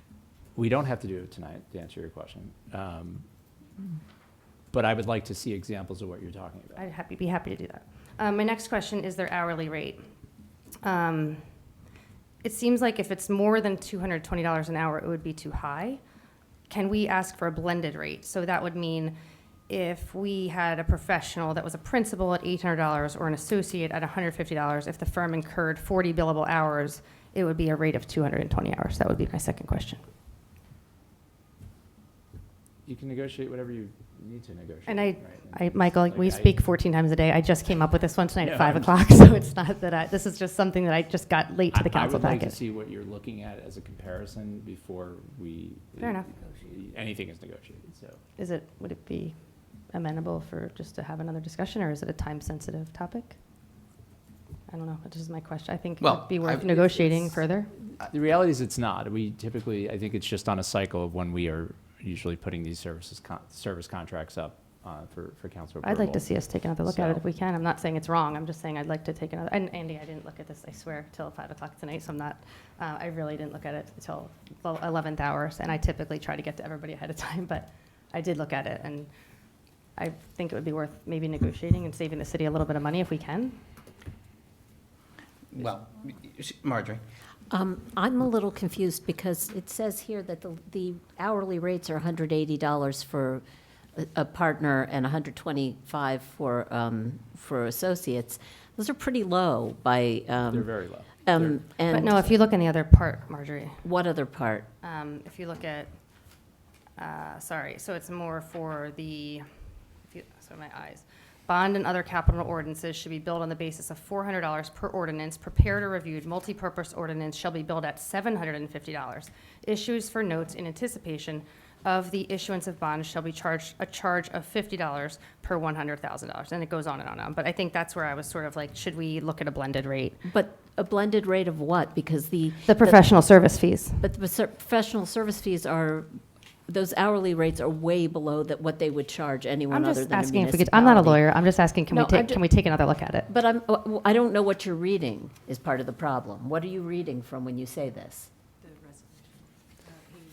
we don't have to do it tonight, to answer your question. Um, But I would like to see examples of what you're talking about. I'd happy, be happy to do that. Um, my next question is their hourly rate. Um, it seems like if it's more than two hundred twenty dollars an hour, it would be too high. Can we ask for a blended rate? So that would mean if we had a professional that was a principal at eight hundred dollars or an associate at one hundred fifty dollars, if the firm incurred forty billable hours, it would be a rate of two hundred and twenty hours. That would be my second question. You can negotiate whatever you need to negotiate. And I- right? I, Michael, Like, we I- speak 14 times a day. I just came up with this one tonight No, at 5 I'm- o'clock, so it's not that I, this is just something that I just got late to the I- council I would like to packet. see what you're looking at as a comparison before we. Fair enough. Anything is negotiated, so. Is it, would it be amenable for just to have another discussion, or is it a time-sensitive topic? I don't know, That's just my question. I think it Well, would be I- worth if negotiating it's- further. Uh, The reality is it's not. We typically, I think it's just on a cycle of when we are usually putting these services, con- service contracts up uh, for, for council approval. I'd like to see us take another look at it So- if we can. I'm not saying it's wrong, I'm just saying I'd like to take another, and Andy, I didn't look at this, I swear, till five o'clock tonight, so I'm not, uh, I really didn't look at it till the eleventh hours, and I typically try to get to everybody ahead of time, but I did look at it, and I think it would be worth maybe negotiating and saving the city a little bit of money if we can. Well, sh- Marjorie, Um, I'm a little confused because it says here that the, the hourly rates are hundred eighty dollars for a- a partner and hundred twenty-five for, um, for associates. Those are pretty low by, They're um, very low. They're- um, But no, and if you look in the other part, Marjorie, what other part? um, if you look at, uh, sorry, so it's more for the, if you- sorry, my eyes. Bond and other capital ordinances should be billed on the basis of four hundred dollars per ordinance. Prepared or reviewed multipurpose ordinance shall be billed at seven hundred and fifty dollars. Issues for notes in anticipation of the issuance of bonds shall be charged, a charge of fifty dollars per one hundred thousand dollars. And it goes on and on and on. But I think that's where I was sort of like, should we look at a blended rate? But a blended rate of what? Because the. The professional service fees. But the ser- professional service fees are, those hourly rates are way below that, what they would charge anyone I'm other just than a asking if we could, I'm not a municipality. lawyer. I'm just asking, can we No, I'm take, ju- can we take another look at it? But I'm, uh, w- I don't know what you're reading is part of the problem. What are you reading from when you say this?